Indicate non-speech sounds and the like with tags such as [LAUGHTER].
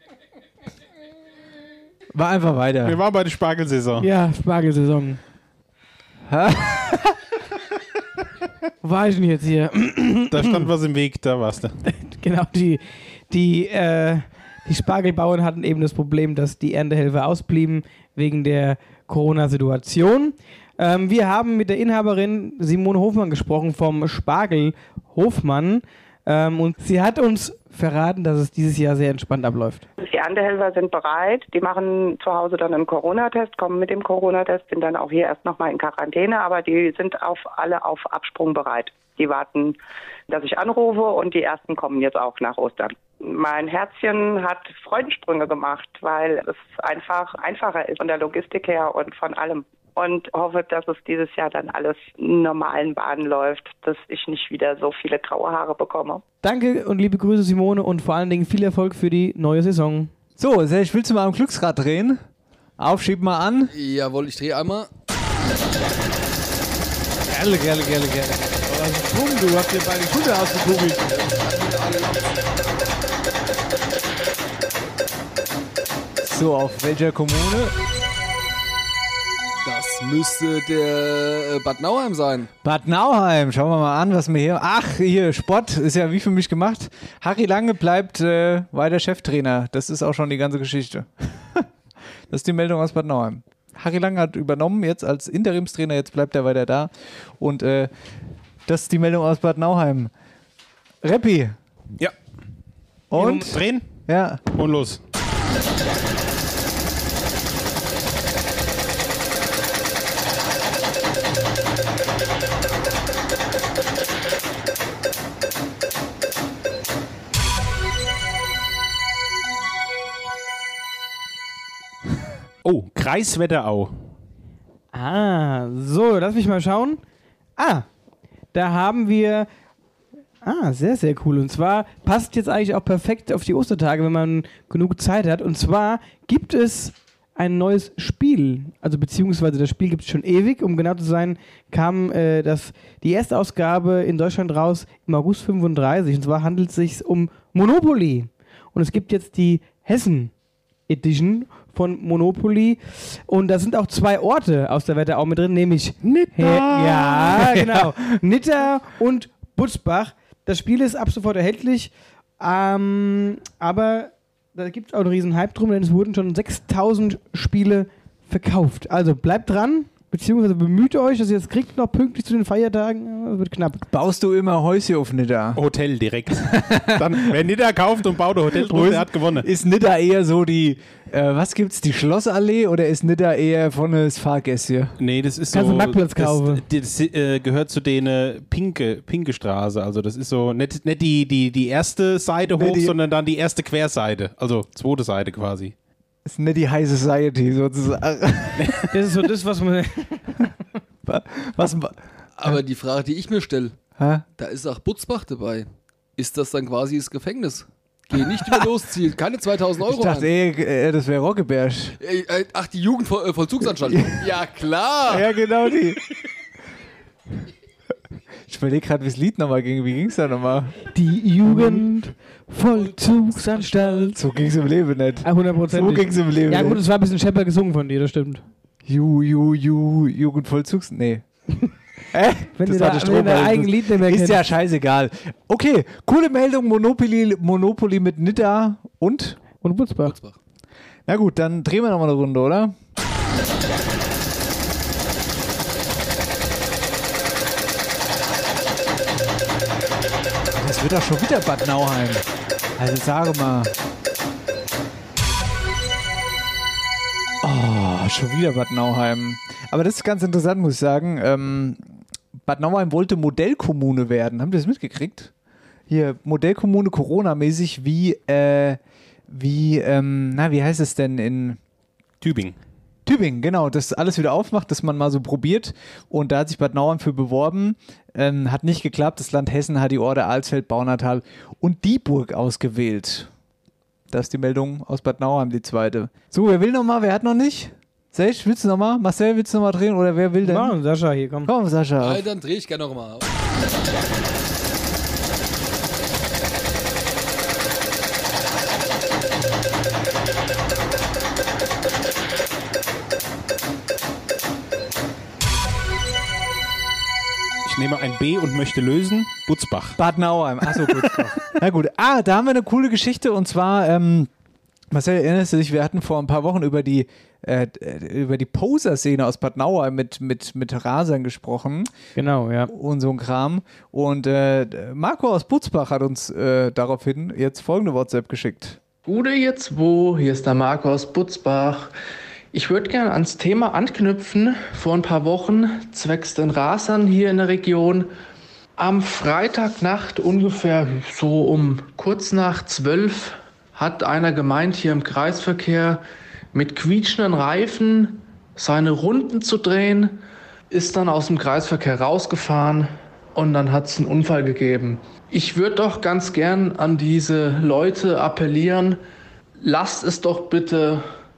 War einfach weiter. Wir waren bei der Spargelsaison. [LAUGHS] Ja, Spargelsaison. Wo war ich denn jetzt hier? Da stand was im Weg, da warst du. [LAUGHS] genau, die, die, äh, die Spargelbauern hatten eben das Problem, dass die Erntehelfer ausblieben wegen der Corona-Situation. Ähm, wir haben mit der Inhaberin Simone Hofmann gesprochen vom Spargel Hofmann ähm, und sie hat uns verraten, dass es dieses Jahr sehr entspannt abläuft. Die Erntehelfer sind bereit. Die machen zu Hause dann einen Corona-Test, kommen mit dem Corona-Test, sind dann auch hier erst nochmal in Quarantäne, aber die sind auf alle auf Absprung bereit. Die warten, dass ich anrufe und die ersten kommen jetzt auch nach Ostern. Mein Herzchen hat Freudensprünge gemacht, weil es einfach einfacher ist von der Logistik her und von allem. Und hoffe, dass es dieses Jahr dann alles in normalen Bahnen läuft, dass ich nicht wieder so viele graue Haare bekomme. Danke und liebe Grüße Simone und vor allen Dingen viel Erfolg für die neue Saison. So, Serge, willst du mal am Glücksrad drehen? Auf, schieb mal an. Jawohl, ich drehe einmal. Gerne, gerne, gerne, gerne. Boom, du hast dir beide Schulter ausgekugelt. So, auf welcher Kommune? Das müsste der äh, Bad Nauheim sein. Bad Nauheim, schauen wir mal an, was wir hier. Ach, hier, Sport ist ja wie für mich gemacht. Harry Lange bleibt äh, weiter Cheftrainer. Das ist auch schon die ganze Geschichte. [LAUGHS] das ist die Meldung aus Bad Nauheim. Harry Lange hat übernommen, jetzt als Interimstrainer, jetzt bleibt er weiter da. Und äh, das ist die Meldung aus Bad Nauheim. Reppi. Ja. Und? Drehen? Ja. Und los. Oh, Kreis Wetterau. Ah, so, lass mich mal schauen. Ah, Da haben wir. Ah, sehr, sehr cool. Und zwar passt jetzt eigentlich auch perfekt auf die Ostertage, wenn man genug Zeit hat. Und zwar gibt es ein neues Spiel. Also beziehungsweise das Spiel gibt es schon ewig. Um genau zu sein, kam äh, das, die erste Ausgabe in Deutschland raus im August 35. Und zwar handelt es sich um Monopoly. Und es gibt jetzt die Hessen Edition von Monopoly. Und da sind auch zwei Orte aus der Wetterau mit drin, nämlich Nitter. Ja, genau. Nitter und Butzbach. Das Spiel ist ab sofort erhältlich. Ähm, aber da gibt es auch einen riesen Hype drum, denn es wurden schon 6000 Spiele verkauft. Also bleibt dran, beziehungsweise bemüht euch, dass ihr es kriegt noch pünktlich zu den Feiertagen. Äh, Wird knapp. Baust du immer Häuschen auf Nidda? Hotel direkt. [LAUGHS] Dann, wer Nidda kauft und baut ein Hotel Wo drüber, ist- der hat gewonnen. Ist Nidda eher so die, äh, was gibt's, die Schlossallee oder ist Nidda eher von das Fahrgäss hier? Nee, das ist Kannst so. du Marktplatz kaufen. Das, das äh, gehört zu den äh, Pinke, Pinke Straße. Also das ist so nicht, nicht die, die, die erste Seite Nee, hoch, die- sondern dann die erste Querseite. Also zweite Seite quasi. Das ist nicht die High Society sozusagen. [LAUGHS] Das ist so das, was man. [LAUGHS] was? Aber die Frage, die ich mir stelle, Hä? da ist auch Butzbach dabei. Ist das dann quasi das Gefängnis? Geh nicht [LAUGHS] über losziehen, keine 2000 Euro. Ich dachte, Mann. eher, äh, das wäre Rockeberg. Ey, äh, Ach, die Jugendvollzugsanstalt. ja, klar. Ja, genau die. Ich überlege gerade, wie das Lied nochmal ging. Wie ging's da nochmal? Die Jugendvollzugsanstalt. So ging's im Leben nicht. 100%. So ging's im Leben Ja, nicht. gut, es war ein bisschen Shepard gesungen von dir, das stimmt. Ju, ju, ju, Jugendvollzugs... [LAUGHS] Nee. Äh, Wenn ihr da- wenn ihr dein eigenes Lied nicht mehr Ist kennt. ja scheißegal. Okay, coole Meldung. Monopoly, Monopoly mit Nidda und? Und Butzbach. Na gut, dann drehen wir nochmal eine Runde, oder? Das wird doch schon wieder Bad Nauheim. Also sage mal. Oh, schon wieder Bad Nauheim. Aber das ist ganz interessant, muss ich sagen. Ähm, Bad Nauheim wollte Modellkommune werden. Habt ihr das mitgekriegt? Hier, Modellkommune Corona-mäßig wie, äh, wie, ähm, na, wie heißt es denn in Tübingen? Tübingen, genau, dass alles wieder aufmacht, dass man mal so probiert. Und da hat sich Bad Nauheim für beworben. Ähm, hat nicht geklappt. Das Land Hessen hat die Orte Alsfeld, Baunatal und Dieburg ausgewählt. Das ist die Meldung aus Bad Nauheim, die zweite. So, wer will nochmal? Wer hat noch nicht? Sech, willst du nochmal? Marcel, willst du nochmal drehen? Oder wer will denn? Komm, Sascha, hier, komm. Komm, Sascha. Nein, dann drehe ich gerne nochmal. Ich nehme ein B und möchte lösen. Butzbach. Bad Nauheim. Achso, Butzbach. Na gut. Ah, da haben wir eine coole Geschichte und zwar, ähm, Marcel, erinnerst du dich, wir hatten vor ein paar Wochen über die, äh, d- über die Poser-Szene aus Bad Nauheim mit, mit, mit Rasern gesprochen. Genau, ja. Und so ein Kram. Und äh, Marco aus Butzbach hat uns äh, daraufhin jetzt folgende WhatsApp geschickt. [LAUGHS] Gute ihr zwei, hier ist der Marco aus Butzbach. Ich würde gerne ans Thema anknüpfen. Vor ein paar Wochen zwecks den Rasern hier in der Region. Am Freitagnacht ungefähr so um kurz nach zwölf hat einer gemeint, hier im Kreisverkehr mit quietschenden Reifen seine Runden zu drehen, ist dann aus dem Kreisverkehr rausgefahren und dann hat es einen Unfall gegeben. Ich würde doch ganz gern an diese Leute appellieren, lasst es doch bitte,